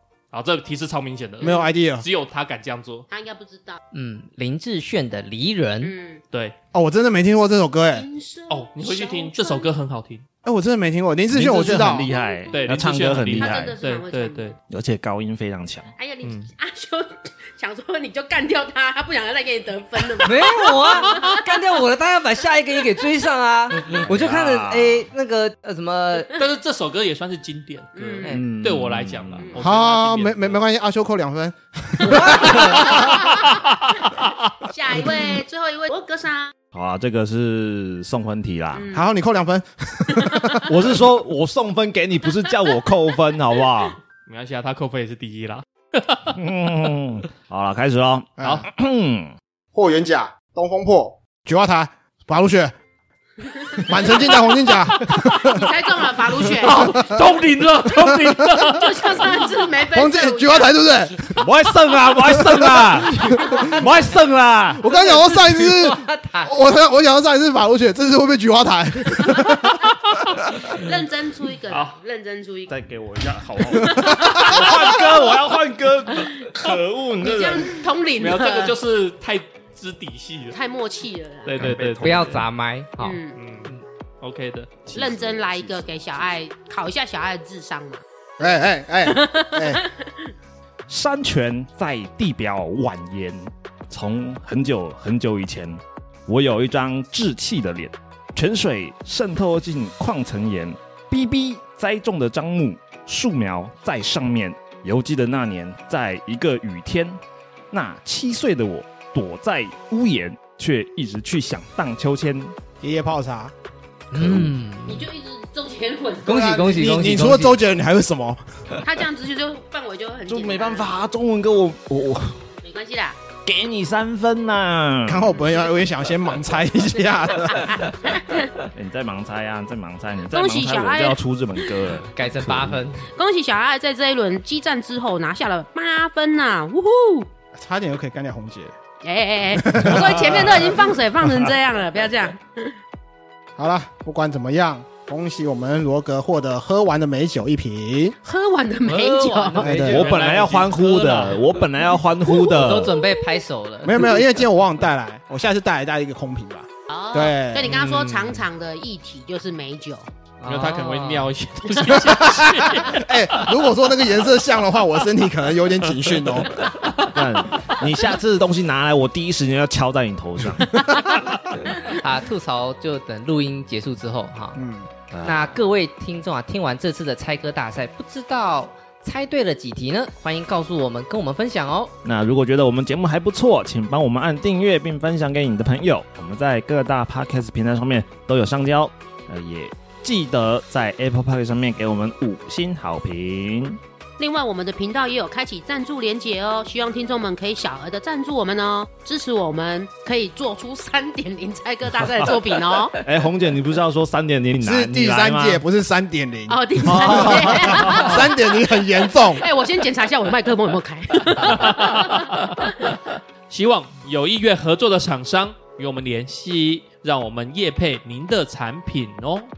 然后这提示超明显的，没有啊 idea 只有他敢这样做。他应该不知道。嗯，林志炫的《离人》嗯，对，哦，我真的没听过这首歌，哎，银色哦，你回去嗯听小船这首歌，很好听，哎，我真的没听过。林志炫我知道林志炫很，厉害，对，他林志唱炫歌很厉厉哦他害真的，是对蛮会对唱的。对，而且高音非常强。还有哎你嗯阿修想说你就干掉他，他不想再给你得分 了嘛。没有啊，干掉我的，大家把下一个也给追上啊！嗯我就看着啊哎、那个呃 什么，但是这首歌也算是经典歌，嗯哎嗯对我来讲啦，我觉得它好好，好经典没歌没没关系，阿修扣两分。下一位，最后一位，我格 杀。好啊，这个是送分题啦。嗯好，你扣两分。 我是说，我送分给你，不是叫我扣分，好不好？没关系啊，他扣分也是第一啦。嗯，好了，开始喽。好，嗯霍元甲、东风破、菊花台、法如雪、满城尽带黄金甲。你猜中了法如雪，哦通灵了，通灵 了，就像上次没黄分金数 菊花台对不对？我还剩啊，我还剩啊，我还剩啊。我刚刚想说上一次是，他打我我想到上一次是法如雪，这次会不会菊花 台？认真出一个好，认真出一个。再给我一下，好不好？我换歌，我要换歌。可恶，你你这样通灵没有了，这个就是太知底细了。太默契了啦。对对对，不要砸麦，好，嗯，嗯嗯，OK 的，认真来一个给小爱考一下小爱的智商嘛。哎哎哎哎，山泉在地表蜿蜒。从很久很久以前，我有一张稚气的脸，泉水渗透进矿层岩，B B 栽种的樟木树苗在上面。游记的那年，在一个雨天，那七岁的我躲在屋檐，却一直去想荡秋千。 爷爷泡茶。嗯，你就一直周杰伦，恭喜恭喜啊你恭喜！你除了恭喜周，杰伦，你还会什么？ 他这样子就就范围就很就简单没办法、，啊，中文歌我我我没关系啦。给你三分呐、刚好本来我也想先盲猜一下的，欸你在盲猜啊，你在盲猜，你在恭喜盲猜，小我爱就要出日本歌了。改成八分，恭喜小爱在这一轮激战之后拿下了八分呐、呜呼！ 差点又可以干掉红姐了。哎哎哎，不过前面都已经放水放成这样了，不要这样。好了，不管怎么样，恭喜我们罗格获得喝完的美酒一瓶。喝完的美酒，喝完了哎对我本来要欢呼的，我本来要欢都呼 的，准备拍手了没。有没嗯有，因为今天我忘了带来，我下次带来带一个空瓶吧。哦对所以你刚刚说长长的一体就是美酒，然后他可能会哦。尿一些东西 进去。哎、如果说那个颜色像的话，我身体可能有点警讯哦。但你下次东西拿来，我第一时间要敲在你头上。啊，吐槽就等录音结束之后哈。 嗯，那各位听众啊，听完这次的猜歌大赛，不知道猜对了几题呢？欢迎告诉我们，跟我们分享哦。那如果觉得我们节目还不错，请帮我们按订阅并分享给你的朋友。我们在各大 podcast 平台上面都有上交，呃，也记得在 Apple Park 上面给我们五星好评。另外，我们的频道也有开启赞助连结哦，希望听众们可以小额的赞助我们哦，支持我们可以做出三点零猜歌大赛的作品哦。哎，红姐，你不是要说三点零你来是第三届，？不是三点零。哦，第三节，三点零很严重。哎，我先检查一下我的麦克风有没有开。希望有意愿合作的厂商与我们联系，让我们业配您的产品哦。